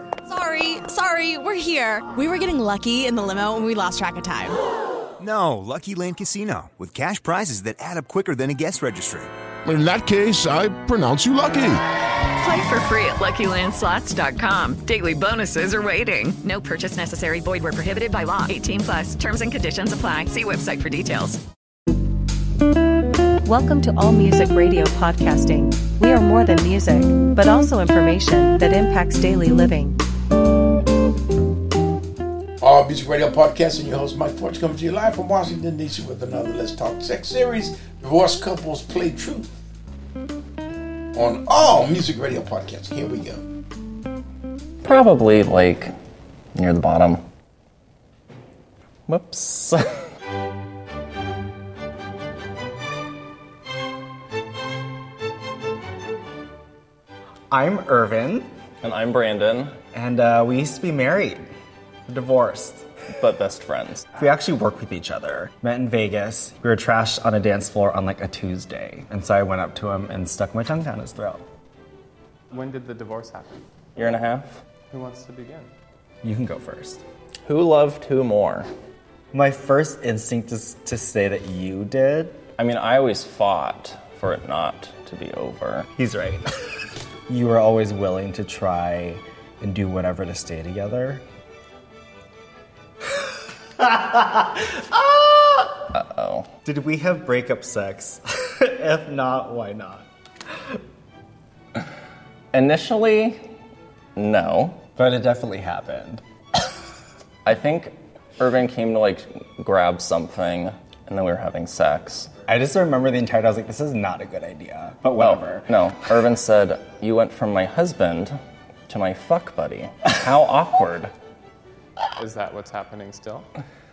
Sorry, sorry, we're here. We were getting lucky in the limo and we lost track of time. No, Lucky Land Casino, with cash prizes that add up quicker than a guest registry. In that case, I pronounce you lucky. Play for free at LuckyLandSlots.com. Daily bonuses are waiting. No purchase necessary. Void were prohibited by law. 18 plus. Terms and conditions apply. See website for details. Welcome to All Music Radio Podcasting. We are more than music, but also information that impacts daily living. All Music Radio Podcast and your host Mike Fortune coming to you live from Washington, D.C. with another Let's Talk Sex series, Divorced Couples Play Truth. On all Music Radio Podcasts. Here we go. Probably like near the bottom. Whoops. I'm Irvin, and I'm Brandon, and uh, we used to be married, divorced. but best friends. We actually work with each other. Met in Vegas. We were trashed on a dance floor on like a Tuesday, and so I went up to him and stuck my tongue down his throat. When did the divorce happen? Year and a half. Who wants to begin? You can go first. Who loved who more? My first instinct is to say that you did. I mean, I always fought for it not to be over. He's right. you were always willing to try and do whatever to stay together. Uh oh. Did we have breakup sex? if not, why not? Initially, no. But it definitely happened. I think Irvin came to like grab something, and then we were having sex. I just remember the entire. I was like, this is not a good idea. But No, whatever. No, Irvin said, You went from my husband to my fuck buddy. How awkward. Is that what's happening still?